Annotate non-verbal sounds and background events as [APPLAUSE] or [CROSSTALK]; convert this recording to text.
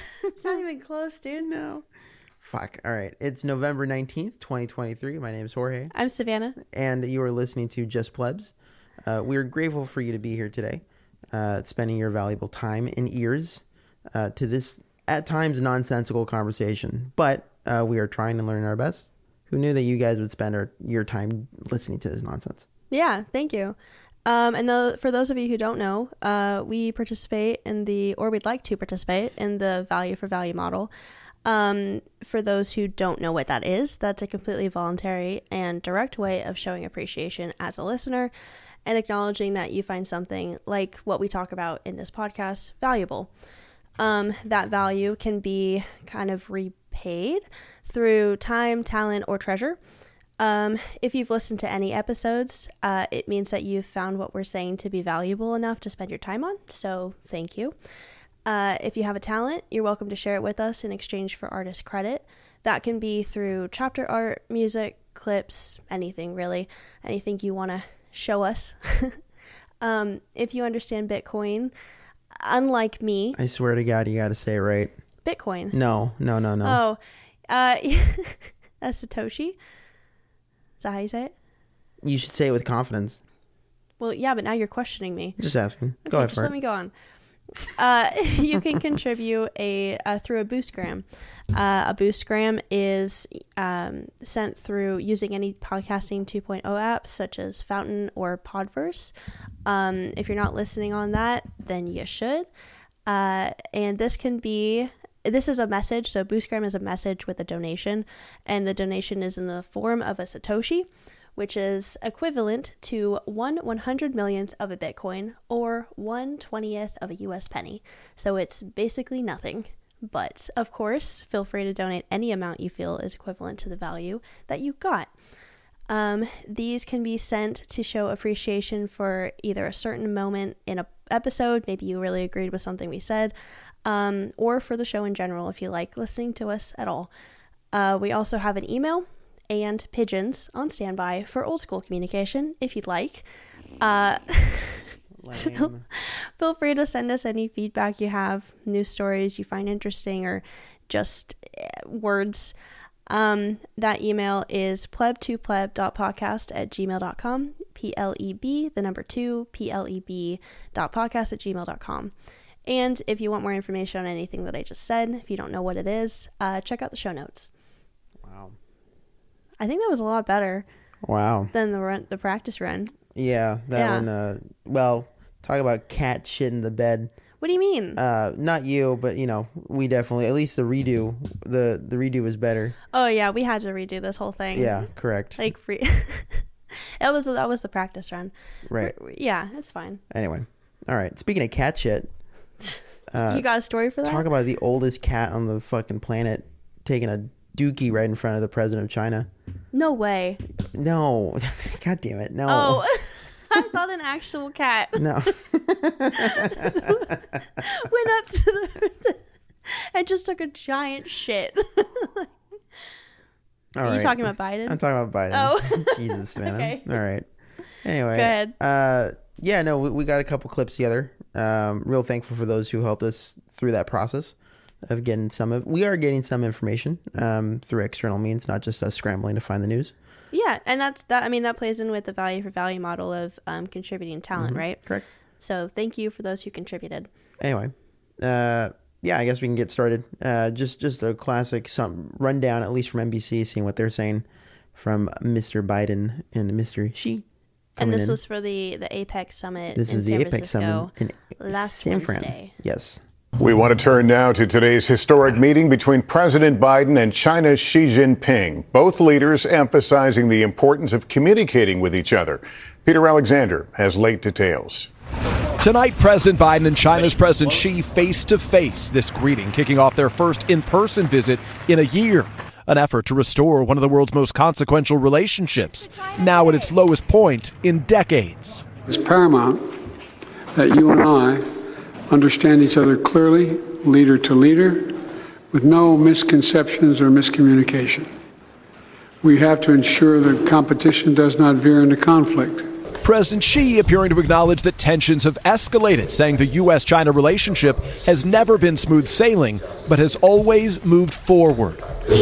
It's not even close, dude. No. Fuck. All right, it's November nineteenth, twenty twenty three. My name is Jorge, I'm Savannah. and you are listening to Just Plebs. Uh, we are grateful for you to be here today, uh, spending your valuable time and ears uh, to this at times nonsensical conversation. But uh, we are trying to learn our best. Who knew that you guys would spend our, your time listening to this nonsense? Yeah, thank you. Um, and tho- for those of you who don't know, uh, we participate in the, or we'd like to participate in the value for value model. Um, for those who don't know what that is, that's a completely voluntary and direct way of showing appreciation as a listener and acknowledging that you find something like what we talk about in this podcast valuable. um, that value can be kind of repaid through time, talent, or treasure. Um, if you've listened to any episodes, uh, it means that you've found what we're saying to be valuable enough to spend your time on. So, thank you. Uh, if you have a talent, you're welcome to share it with us in exchange for artist credit. That can be through chapter art, music, clips, anything really, anything you want to show us. [LAUGHS] um, if you understand Bitcoin, unlike me, I swear to God, you got to say it right. Bitcoin. No, no, no, no. Oh, uh, [LAUGHS] that's Satoshi. Is that how you say it? Oh. You should say it with confidence. Well, yeah, but now you're questioning me. Just asking. Go ahead just for let it. me go on. Uh, [LAUGHS] you can contribute a uh, through a boostgram. Uh, a boostgram is um, sent through using any podcasting 2.0 apps such as Fountain or Podverse. Um, if you're not listening on that, then you should. Uh, and this can be this is a message. So boostgram is a message with a donation, and the donation is in the form of a satoshi which is equivalent to 1 100 millionth of a Bitcoin or 1 20th of a US penny. So it's basically nothing. But of course, feel free to donate any amount you feel is equivalent to the value that you got. Um, these can be sent to show appreciation for either a certain moment in a episode, maybe you really agreed with something we said, um, or for the show in general if you like listening to us at all. Uh, we also have an email and pigeons on standby for old school communication if you'd like. Uh, [LAUGHS] Lame. feel free to send us any feedback you have, news stories you find interesting, or just eh, words. Um, that email is pleb2pleb.podcast at gmail.com, P L E B, the number two, P L E B dot podcast at gmail.com. And if you want more information on anything that I just said, if you don't know what it is, uh, check out the show notes. Wow. I think that was a lot better Wow. than the run, the practice run. Yeah, that Yeah. one. Uh, well, talk about cat shit in the bed. What do you mean? Uh, not you, but you know, we definitely. At least the redo, the the redo was better. oh yeah, we had to redo this whole thing. Yeah, correct. like re- [LAUGHS] that was that was the practice run right. Re- yeah it's fine Anyway, all right. Speaking of cat shit, [LAUGHS] you got a story for that talk about the oldest cat on the fucking planet taking a dookie right in front of the president of China. no way No, [LAUGHS] god damn it, no. oh [LAUGHS] [LAUGHS] i thought an actual cat [LAUGHS] No, [LAUGHS] went up to the [LAUGHS] and just took a giant shit [LAUGHS] all are you right. talking about biden I'm talking about Biden. [LAUGHS] Oh. [LAUGHS] Jesus, Savannah. Okay. All right. Anyway. Go ahead. Uh, yeah, no, we, we got a couple clips together. Um, real thankful for those who helped us through that process of getting some of. We are getting some information um, through external means, not just us scrambling to find the news. yeah and that's that i mean that plays in with the value for value model of um, contributing talent right Mm-hmm. Correct. so thank you for those who contributed Anyway. Uh, yeah, I guess we can get started. Uh, just just a classic some rundown, at least from NBC, seeing what they're saying from Mr. Biden and Mr. Xi. and coming this in. was for the the apex summit this in is san the Apex francisco Summit in last San Fran. Wednesday. Yes. We want to turn now to today's historic meeting between President Biden and China's Xi Jinping, both leaders emphasizing the importance of communicating with each other. Peter Alexander has late details. Tonight, President Biden and China's President Xi face to face this greeting, kicking off their first in person visit in a year. An effort to restore one of the world's most consequential relationships, now at its lowest point in decades. It's paramount that you and I understand each other clearly, leader to leader, with no misconceptions or miscommunication. We have to ensure that competition does not veer into conflict. President Xi appearing to acknowledge that tensions have escalated, saying the U.S. China relationship has never been smooth sailing, but has always moved forward.